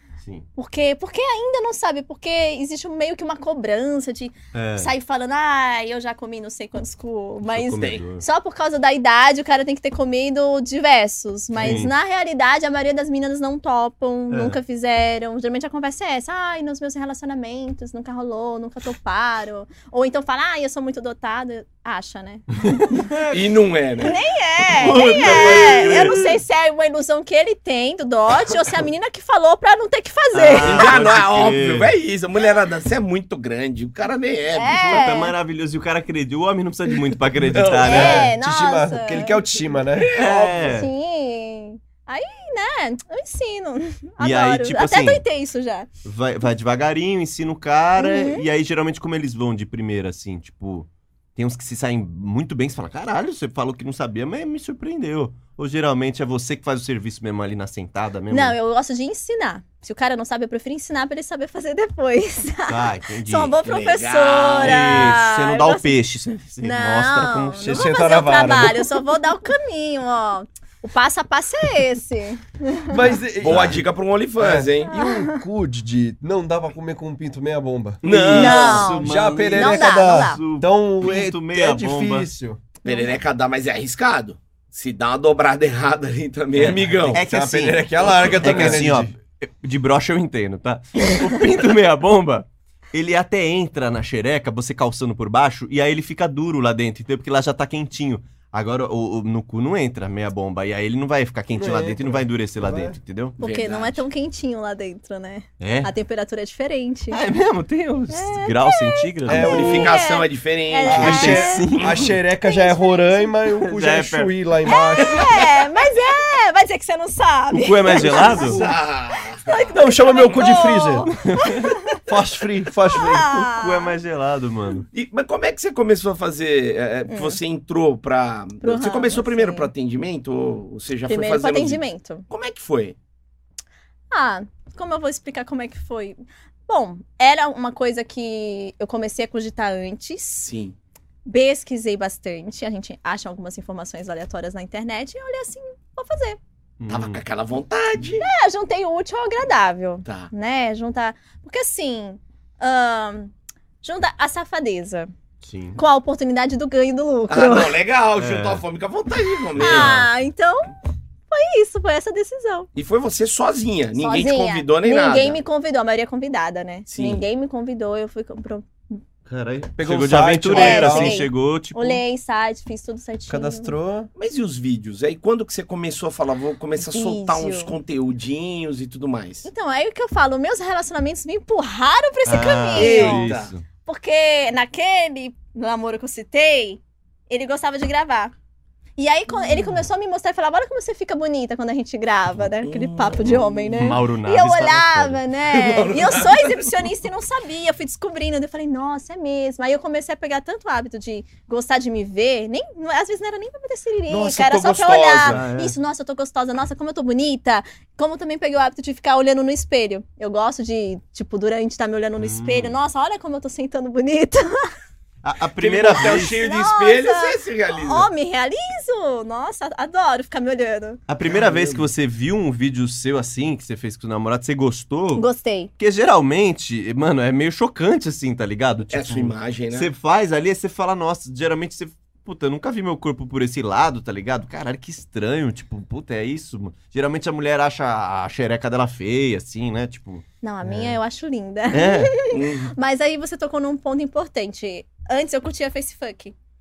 Sim. Porque, porque ainda não sabe, porque existe meio que uma cobrança de É, sair falando, ah, eu já comi não sei quantos cu, mas sou comedor. Só por causa da idade, o cara tem que ter comido diversos. Mas Sim. na realidade, a maioria das meninas não topam, É. nunca fizeram. Geralmente a conversa é essa: ai, nos meus relacionamentos nunca rolou, nunca toparam. Ou então fala, ai, eu sou muito dotada. Acha, né? E não é, né? É, Puta, pode é. crer. Eu não sei se é uma ilusão que ele tem do dote ou se é a menina que falou pra não ter que fazer. Ah, Já não é pode crer. óbvio, é isso. A mulherada, você é muito grande, o cara nem é. bicho. É. Puta, maravilhoso. E o cara acredita. O homem não precisa de muito pra acreditar, Não, né? É, Autoestima, nossa. que ele quer autoestima, né? É. Sim. Aí, né? Eu ensino. E aí, Adoro. tipo Até assim, tentei isso já. Vai, vai devagarinho, ensina o cara. Uhum. E aí, geralmente, como eles vão de primeira, assim, tipo... Tem uns que se saem muito bem, você fala, caralho, você falou que não sabia, mas me surpreendeu. Ou geralmente é você que faz o serviço mesmo ali na sentada mesmo? Não, eu gosto de ensinar. Se o cara não sabe, eu prefiro ensinar pra ele saber fazer depois. Ah, entendi. Sou uma boa que legal. professora. Isso, você não dá Eu o gosto- peixe, você, você Não, mostra como... Você não vou senta fazer na o vara. trabalho, eu só vou dar o caminho, ó. O passo a passo é esse. Mas. e- É. Boa dica pra um OnlyFans, hein? E um cu de- de não dá pra comer com um pinto meia bomba. Não. Já a perereca Não dá, dá. não dá. Então é, Pinto meia é bomba. difícil. Perereca dá, mas é arriscado. Se dá uma dobrada errada ali também, É. amigão. É que Tem uma assim- peneira que é larga É que também, né, assim, ó, Didi? de brocha eu entendo, tá? O pinto meia bomba, ele até entra na xereca, você calçando por baixo, e aí ele fica duro lá dentro, entendeu? Porque lá já tá quentinho. Agora o, o- no cu não entra meia bomba, e aí ele não vai ficar quentinho Não lá dentro e não entra. vai endurecer lá Vai. dentro, entendeu? Porque não é Verdade. tão quentinho lá dentro, né? É. A temperatura é diferente. Ah, é mesmo? Tem uns graus centígrados? É, A unificação é, É. diferente. A, xere... a xereca já é Roraima e o cu já Já é é per- Chuí lá embaixo. É, mas é, vai dizer que você não sabe. O cu é mais gelado? Ah, é Não, chama meu cu de Não. freezer. Fast free, fast free. Ah. O cu é mais gelado, mano. e- mas como é que você começou a fazer? é, que Você entrou pra. Pro você ramo, começou primeiro sim. pro atendimento? Ou você já Primeiro foi pro fazendo. atendimento. Como é que foi? Ah, como eu vou explicar como é que foi? Bom, era uma coisa que eu comecei a cogitar antes, Sim. pesquisei bastante, a gente acha algumas informações aleatórias na internet e eu olhei assim, vou fazer. Tava Hum. com aquela vontade. É, juntei o útil ao agradável, Tá. né? Juntar. Porque assim, ahn, junta a safadeza Sim. com a oportunidade do ganho e do lucro. Ah, não, legal. É. Juntou a fome com a vontade de comer. Ah, então foi isso, foi essa decisão. E foi você sozinha. Ninguém te Sozinha. convidou nem Ninguém nada. me convidou, a maioria é convidada, né? Sim. Ninguém me convidou, eu fui pro Caralho. Pegou chegou o de site, aventureira, é, assim, cheguei. chegou, tipo... Olhei site, fiz tudo certinho. Cadastrou. Mas e os vídeos? Aí quando que você começou a falar, vou começar a soltar Vídeo. uns conteúdinhos e tudo mais? Então, é o que eu falo, meus relacionamentos me empurraram pra esse Ah, caminho. Eita. isso. Porque naquele namoro que eu citei, ele gostava de gravar. E aí co- ele começou a me mostrar e falava, olha como você fica bonita quando a gente grava, né? Aquele papo de homem, né? Mauro Naves E eu tava fora. olhava, né? E eu sou exibicionista e não sabia, eu fui descobrindo. daí Eu falei, nossa, é mesmo. Aí eu comecei a pegar tanto hábito de gostar de me ver, nem, não- às vezes não era nem pra bater siririca, Nossa, eu era tô só pra gostosa. olhar. Ah, é. Isso, nossa, eu tô gostosa, nossa, como eu tô bonita. Como eu também peguei o hábito de ficar olhando no espelho. Eu gosto de, tipo, durante estar me olhando no Hum. espelho, nossa, olha como eu tô sentando bonita. A, a um- primeira um Aquele motel vez... cheio de Nossa. espelho, você se realiza. Ó, me realizo! Nossa, adoro ficar me olhando. A primeira Caramba. vez que você viu um vídeo seu assim, que você fez com o namorado, você gostou? Gostei. Porque geralmente, mano, é meio chocante assim, tá ligado? É a sua imagem, né? Você faz ali, aí você fala, nossa, geralmente você. Puta, eu nunca vi meu corpo por esse lado, tá ligado? Caralho, que estranho. Tipo, puta, é isso, mano. Geralmente a mulher acha a xereca dela feia, assim, né? Tipo. Não, a minha eu acho linda. É. Hum. Mas aí você tocou num ponto importante. Antes eu curtia Facebook.